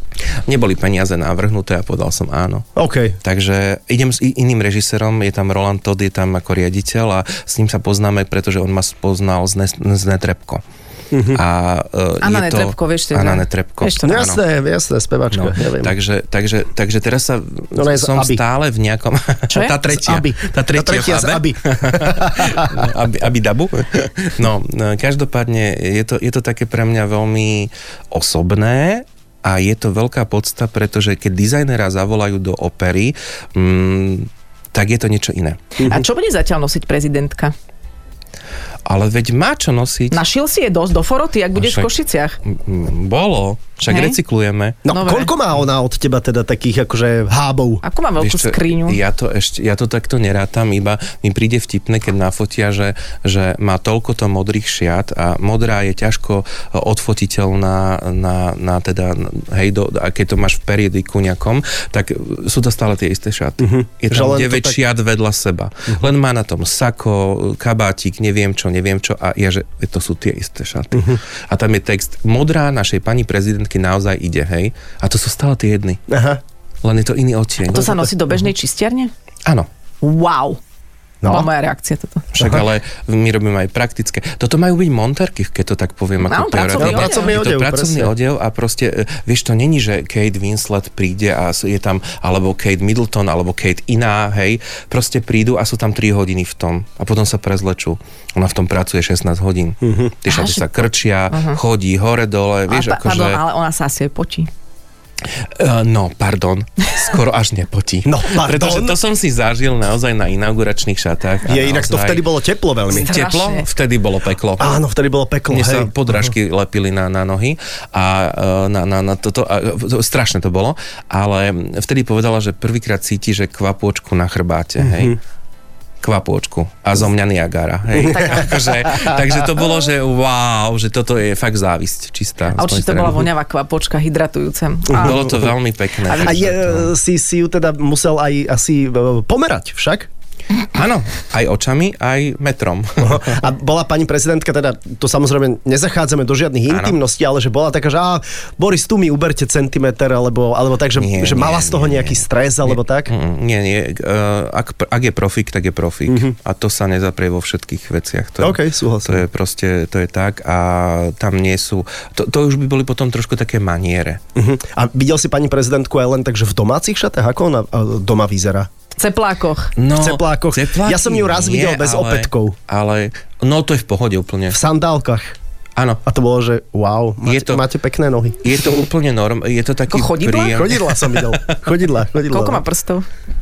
Neboli peniaze navrhnuté a podal som áno. OK. Takže idem s i- iným režisérom, je tam Roland Todd, je tam ako riaditeľ a s ním sa poznáme, pretože on ma spoznal z, ne, z Netrebko. Mhm. Uh-huh. A, uh, Anna Netrebko, vieš, to je Anna tá- Netrebko. vieš to, áno. Jasné, jasné, spevačka. ja viem. No, takže, takže, takže teraz sa, No, ne, z som Aby. stále v nejakom... Čo je? Tá tretia. Z Aby. Tá tretia, Tá tretia v z Aby. aby, aby dabu. No, e, každopádne je to, je to také pre mňa veľmi osobné a je to veľká podsta, pretože keď dizajnera zavolajú do opery, mm, tak je to niečo iné. A čo bude zatiaľ nosiť prezidentka? Ale veď má čo nosiť. Našiel si je dosť do foroty, ak budeš v však- Košiciach. M- m, Bolo. Však Hej. recyklujeme. No, Dobre. koľko má ona od teba teda takých akože hábov? Ako má veľkú Vieš čo, skriňu? Ja to, ešte, ja to takto nerátam, iba mi príde vtipné, keď nafotia, že, že má toľko to modrých šiat a modrá je ťažko e, odfotiteľná na, na teda, hej, do, a keď to máš v periodiku nejakom, tak sú to stále tie isté šaty. Uh-huh. Je Mhm. Že tam len to 9 tak- Mhm. šiat vedľa seba. Uh-huh. Len má na tom sako, kabátik, neviem čo, neviem čo a ja, že to sú tie isté šaty. Mhm. Uh-huh. A tam je text, modrá našej pani prezidentky naozaj ide, hej. A to sú stále tie jedny. Aha. Len je to iný odtieň. To sa nosí do bežnej čistiarne? Áno. Wow. No. No. Bola moja reakcia toto. Však ale my robíme aj praktické. Toto majú byť monterky, keď to tak poviem. Áno, Ako pracovný odev. teoreticky. Pracovný Je to odev, pracovný presne. odev a proste, e, vieš, to není, že Kate Winslet príde a sú- je tam, alebo Kate Middleton, alebo Kate iná, hej. Proste prídu a sú tam 3 hodiny v tom a potom sa prezlečú. Ona v tom pracuje 16 hodín. Uh-huh. Mhm. Tie šaty že- sa krčia, uh-huh. chodí hore, dole, vieš, a, pa- akože... Pardon, ale ona sa asi aj počí. Uh, no, pardon, skoro až nepotí. No, pardon. Pretože to som si zažil naozaj na inauguračných šatách. a Je inak to naozaj- vtedy bolo teplo veľmi. Strašne. Teplo? Vtedy bolo peklo. Áno, vtedy bolo peklo, Mne sa hej. Mhm. podrážky lepili na, na nohy a e, na, na, na toto, a, to, strašne to bolo, ale vtedy povedala, že prvýkrát cíti, že kvapôčku na chrbáte, Mhm. hej. Kvapôčku a zo mňa Niagara, hej. Takže, takže to bolo, že wow, že toto je fakt závisť čistá. z A určite mojej to bola strany. voňavá kvapôčka, hydratujúca. Bolo to veľmi pekné. A- A takže je, e, to- si, si ju teda musel aj asi e, pomerať však? Áno, aj očami, aj metrom. A bola pani prezidentka, teda to samozrejme nezachádzame do žiadnych Áno. intimností, ale že bola taká, že á, Boris, tu mi uberte centimeter, alebo, alebo tak, že, Nie, že nie, mala z toho nie, nejaký nie. stres, alebo tak? Mm, Nie, nie. k- e, Ak, ak je profík, tak je profík. Mm-hmm. A to sa nezaprie vo všetkých veciach. To je, Mhm. OK, súhlasím. To je proste, to je tak a tam nie sú... To, to už by boli potom trošku také maniere. Mhm. A videl si pani prezidentku aj len takže v domácich šatách? Ako ona e, doma vyzerá? V ceplákoch. No, ceplákoch. Ja som ju raz videl bez opätkov. Ale, no to je v pohode úplne. V sandálkach. Áno. A to bolo, že wow, máte, Je to- máte pekné nohy. Je to úplne norm, je to taký Ako chodidlá? príjem. Chodidla som videl. Chodidla, chodidla. Koľko má prstov?